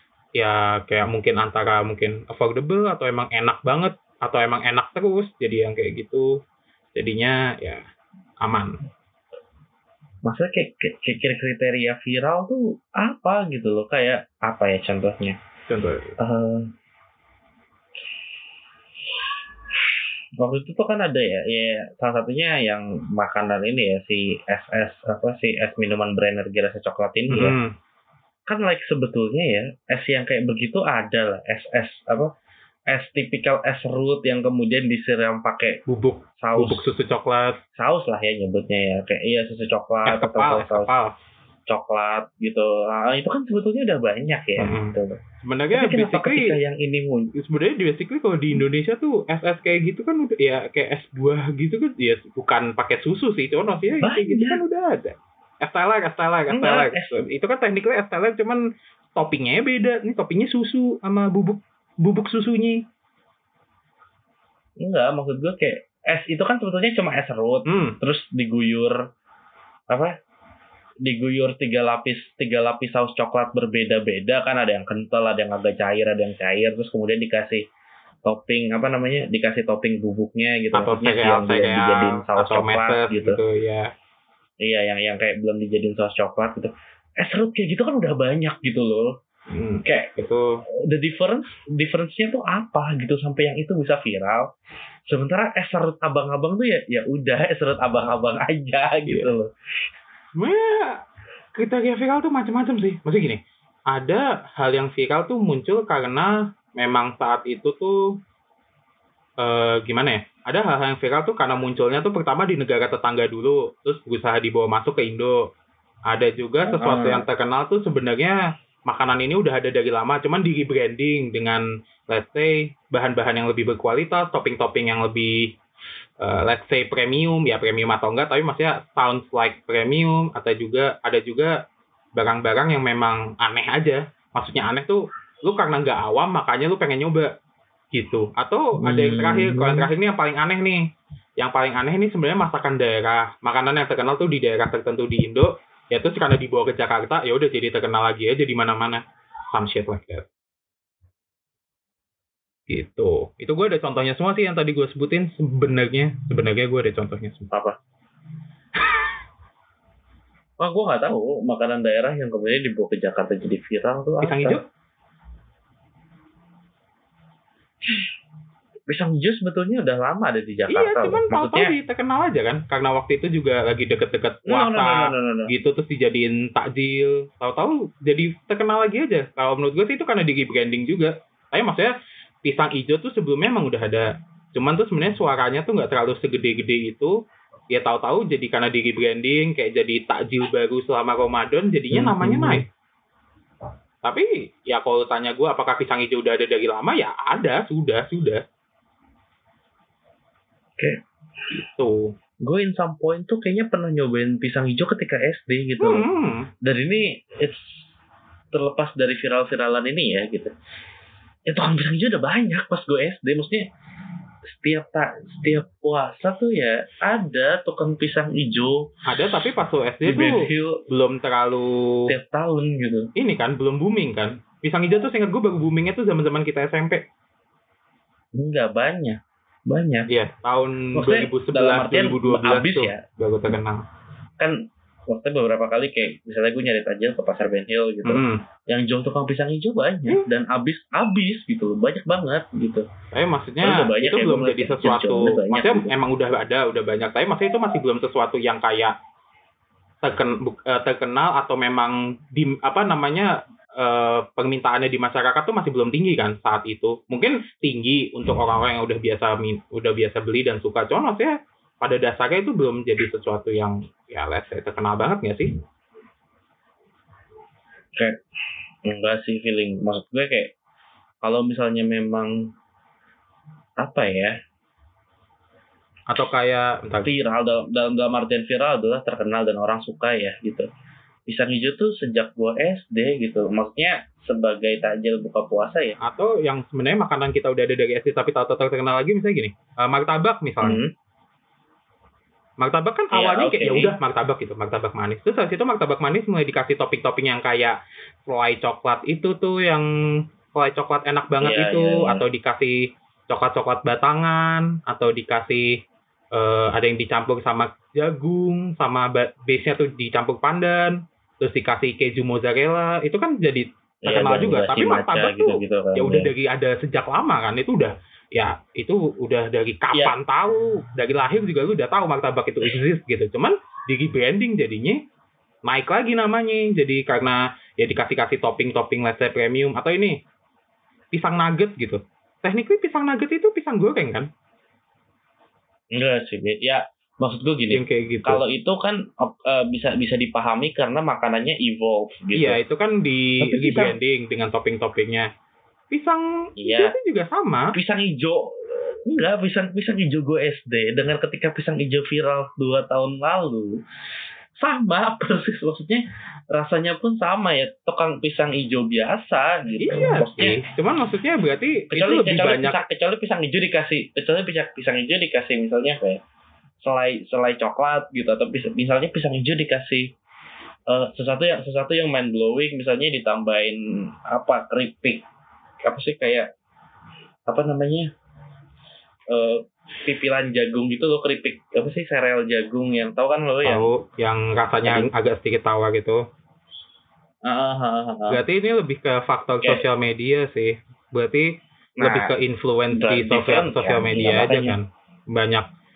Ya kayak mungkin antara mungkin affordable atau emang enak banget atau emang enak terus jadi yang kayak gitu jadinya ya aman maksudnya kayak, kayak, kayak kriteria viral tuh apa gitu loh? Kayak apa ya contohnya? Contoh. Eh, waktu itu tuh kan ada ya, ya salah satunya yang makanan ini ya si SS apa si es minuman berenergi rasa coklat ini ya. Hmm, kan like sebetulnya ya es yang kayak begitu ada lah es es apa es tipikal es root yang kemudian disiram pakai bubuk. saus. Bubuk susu coklat. Saus lah ya nyebutnya ya. Kayak iya susu coklat es atau kepal es saus kepal. coklat gitu. Nah, itu kan sebetulnya udah banyak ya Mm-mm. gitu. sebenarnya Tapi basically yang ini muncul sebenarnya basically kalau di Indonesia tuh es es kayak gitu kan udah ya kayak es buah gitu kan ya bukan pakai susu sih cuma maksudnya gitu kan udah ada. Es teler es teler es teler itu kan tekniknya es teler cuman toppingnya beda. Nih toppingnya susu sama bubuk bubuk susunya. Enggak maksud gue kayak es itu kan sebetulnya cuma es root hmm. terus diguyur apa? Diguyur tiga lapis tiga lapis saus coklat berbeda-beda kan ada yang kental ada yang agak cair ada yang cair terus kemudian dikasih topping apa namanya dikasih topping bubuknya gitu. Atau Maksudnya yang belum dijadiin saus coklat gitu. gitu ya iya yang yang kayak belum dijadiin saus coklat gitu. Es root kayak gitu kan udah banyak gitu loh hmm. kayak itu the difference difference-nya tuh apa gitu sampai yang itu bisa viral sementara es serut abang-abang tuh ya ya udah es serut abang-abang aja gitu Iya. loh sebenarnya kriteria viral tuh macam-macam sih. Maksudnya gini, ada hal yang viral tuh muncul karena memang saat itu tuh eh gimana ya? Ada hal-hal yang viral tuh karena munculnya tuh pertama di negara tetangga dulu, terus berusaha dibawa masuk ke Indo. Ada juga sesuatu Hmm. yang terkenal tuh sebenarnya makanan ini udah ada dari lama, cuman di rebranding dengan let's say bahan-bahan yang lebih berkualitas, topping-topping yang lebih uh, let's say premium ya premium atau enggak tapi maksudnya sounds like premium atau juga ada juga barang-barang yang memang aneh aja. Maksudnya aneh tuh lu karena nggak awam makanya lu pengen nyoba gitu. Atau ada yang terakhir kalau yang terakhir ini yang paling aneh nih. Yang paling aneh ini sebenarnya masakan daerah. Makanan yang terkenal tuh di daerah tertentu di Indo ya terus karena dibawa ke Jakarta ya udah jadi terkenal lagi aja di mana-mana. Some shit like that. Gitu. Itu gue ada contohnya semua sih yang tadi gue sebutin sebenarnya. Sebenarnya gue ada contohnya semua. Apa? Wah, gue nggak tahu. Makanan daerah yang kemudian dibawa ke Jakarta jadi viral tuh pisang hijau pisang hijau sebetulnya udah lama ada di Jakarta. iya, cuman tahu-tahu terkenal aja kan. Karena waktu itu juga lagi deket-deket no, no, puasa. no, no, no, no, no. gitu terus dijadiin takjil tahu-tahu jadi terkenal lagi aja kalau menurut gue sih itu karena di rebranding juga tapi maksudnya pisang hijau tuh sebelumnya emang udah ada cuman tuh sebenarnya suaranya tuh nggak terlalu segede-gede itu ya tahu-tahu jadi karena di rebranding kayak jadi takjil baru selama Ramadan jadinya Hmm. namanya naik tapi ya kalau tanya gue apakah pisang hijau udah ada dari lama ya ada sudah sudah Oke. Tuh. Gue in some point tuh kayaknya pernah nyobain pisang hijau ketika SD gitu. Hmm. Dan ini it's terlepas dari viral-viralan ini ya gitu. Ya tukang pisang hijau udah banyak pas gue SD. Maksudnya setiap tak setiap puasa tuh ya ada tukang pisang hijau Ada tapi pas lu SD tuh Hill belum terlalu setiap tahun gitu. ini kan belum booming kan pisang hijau tuh seingat gue baru boomingnya tuh zaman zaman kita SMP Enggak banyak. Banyak. iya tahun Maksudnya 2011 dalam artian 2012 habis tuh ya. baru terkenal Kan waktu beberapa kali kayak misalnya gue nyari tajil ke pasar Ben Hill gitu. Hmm. Yang jual tukang pisang hijau banyak Hmm. dan habis habis gitu loh. Banyak banget gitu. tapi maksudnya udah banyak itu ya, belum jadi sesuatu banyak maksudnya gitu. emang udah ada udah banyak tapi maksudnya itu masih belum sesuatu yang kayak terken, eh, terkenal atau memang di apa namanya eh, permintaannya di masyarakat tuh masih belum tinggi kan saat itu. Mungkin tinggi untuk orang-orang yang udah biasa udah biasa beli dan suka. Cuman maksudnya pada dasarnya itu belum jadi sesuatu yang ya let's say terkenal banget nggak sih? Enggak sih feeling. Maksud gue kayak kalau misalnya memang apa ya? Atau kayak viral dalam, dalam dalam artian viral adalah terkenal dan orang suka ya gitu. Pisang hijau tuh sejak gua SD gitu. Maksudnya sebagai takjil buka puasa ya. atau yang sebenarnya makanan kita udah ada dari SD tapi tahu-tahu terkenal lagi misalnya gini eh, martabak misalnya Hmm. Martabak kan Iya, awalnya kayak oke. ya udah martabak gitu, martabak manis. Terus habis itu martabak manis mulai dikasih topping-topping yang kayak selai coklat itu tuh yang selai coklat enak banget Iya, itu iya, iya. atau dikasih coklat-coklat batangan atau dikasih eh, ada yang dicampur sama jagung sama ba- base-nya tuh dicampur pandan terus dikasih keju mozzarella itu kan jadi Ya, Terkenal dan juga, tapi martabak tuh gitu-gitu kan. ya udah dari ada sejak lama kan itu udah ya itu udah dari kapan tahu dari lahir juga lu udah tahu martabak itu exist gitu. Cuman di rebranding jadinya naik lagi namanya jadi karena ya dikasih kasih topping topping let's say premium atau ini pisang nugget gitu. Tekniknya pisang nugget itu pisang goreng kan? Enggak sih. Ya maksud gue gini. yang kayak gitu Kalau itu kan eh, bisa bisa dipahami karena makanannya evolve gitu. iya itu kan di Tapi pisang- rebranding dengan topping toppingnya pisang Iya. itu juga sama pisang hijau enggak pisang pisang hijau gue SD dengan ketika pisang hijau viral dua tahun lalu sama persis maksudnya rasanya pun sama ya tukang pisang hijau biasa gitu iya maksudnya sih cuman maksudnya berarti kecuali itu lebih kecuali banyak pisang, kecuali pisang hijau dikasih kecuali pisang pisang hijau dikasih misalnya kayak selai selai coklat gitu atau misalnya pisang hijau dikasih eh, sesuatu yang sesuatu yang mind blowing misalnya ditambahin apa keripik apa sih kayak apa namanya eh pipilan jagung gitu loh keripik apa sih sereal jagung yang tahu kan lo ya tahu yang rasanya agak sedikit tawar gitu. Ah. Berarti ini lebih ke faktor Oke. sosial media sih. Berarti Nah, lebih ke influence di sosial different sosial kan, media aja kan. Banyak